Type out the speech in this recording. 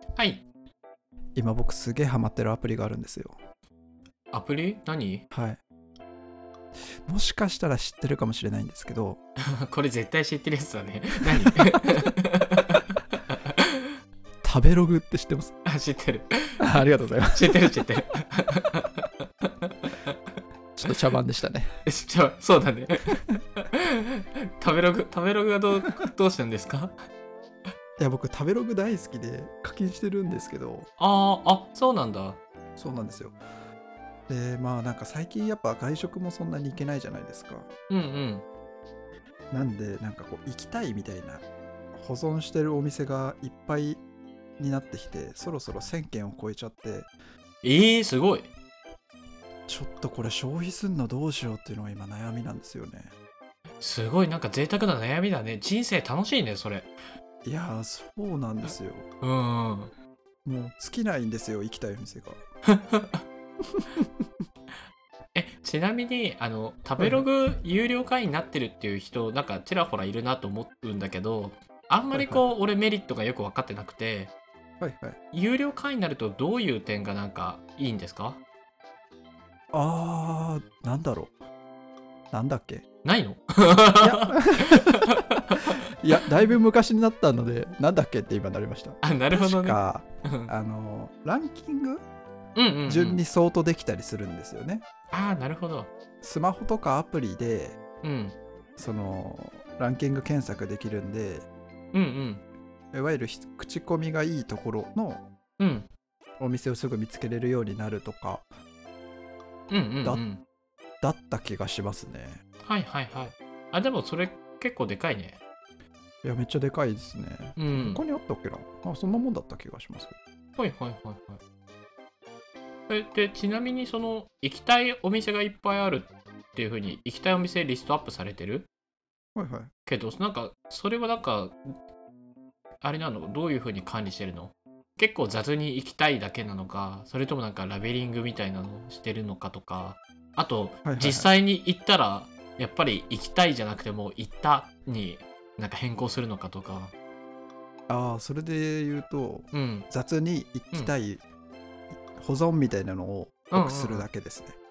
はい。今僕すげえハマってるアプリがあるんですよアプリ何 はいもしかしたら知ってるかもしれないんですけどこれ絶対知ってるやつだね。何 食べログって知ってますあ知ってる。 あありがとうございます知ってる知ってる。 ちょっと茶番でしたねえちょそうだね。 食べログ、食べログはどうどうしたんですか いや僕食べログ大好きで課金してるんですけどああ、あそうなんだ。そうなんですよでまあなんか最近やっぱ外食もそんなに行けないじゃないですかうんうん。なんでなんかこう行きたいみたいな保存してるお店がいっぱいになってきてそろそろ1000件を超えちゃってええすごい。ちょっとこれ消費すんのどうしようっていうのが今悩みなんですよねすごい、なんか贅沢な悩みだね。人生楽しいね、それ。いやーそうなんですようんうん。もう尽きないんですよ行きたいお店がえ、ちなみに、あの、食べログ有料会員になってるっていう人、なんかちらほらいるなと思うんだけど、あんまりこう、俺メリットがよく分かってなくて、はいはい有料会員になるとどういう点がなんかいいんですかあーなんだろうなんだっけないの いやいやだいぶ昔になったのでなんだっけって今なりましたあ、なるほど確ね。かうんあのランキングうんうん、うん。順に相当できたりするんですよね、ああ、なるほど。スマホとかアプリでうん。そのランキング検索できるんでうんうん。いわゆるひ口コミがいいところのうん。お店をすぐ見つけれるようになるとかうんうん、だうん。だった気がしますねはいはいはい。あ、でもそれ結構でかいね。いやめっちゃでかいですね、うん。他にあったっけなあそんなもんだった気がしますはいはいはいはい。えでちなみにその行きたいお店がいっぱいあるっていうふうに行きたいお店リストアップされてるはいはいけどなんかそれはなんかあれなのどういうふうに管理してるの結構雑に行きたいだけなのかそれともなんかラベリングみたいなのをしてるのかとかあといはいはい実際に行ったらやっぱり行きたいじゃなくてもう行ったになんか変更するのかとかああそれで言うとうん雑に行きたい保存みたいなのをうんようんうんくするだけですね、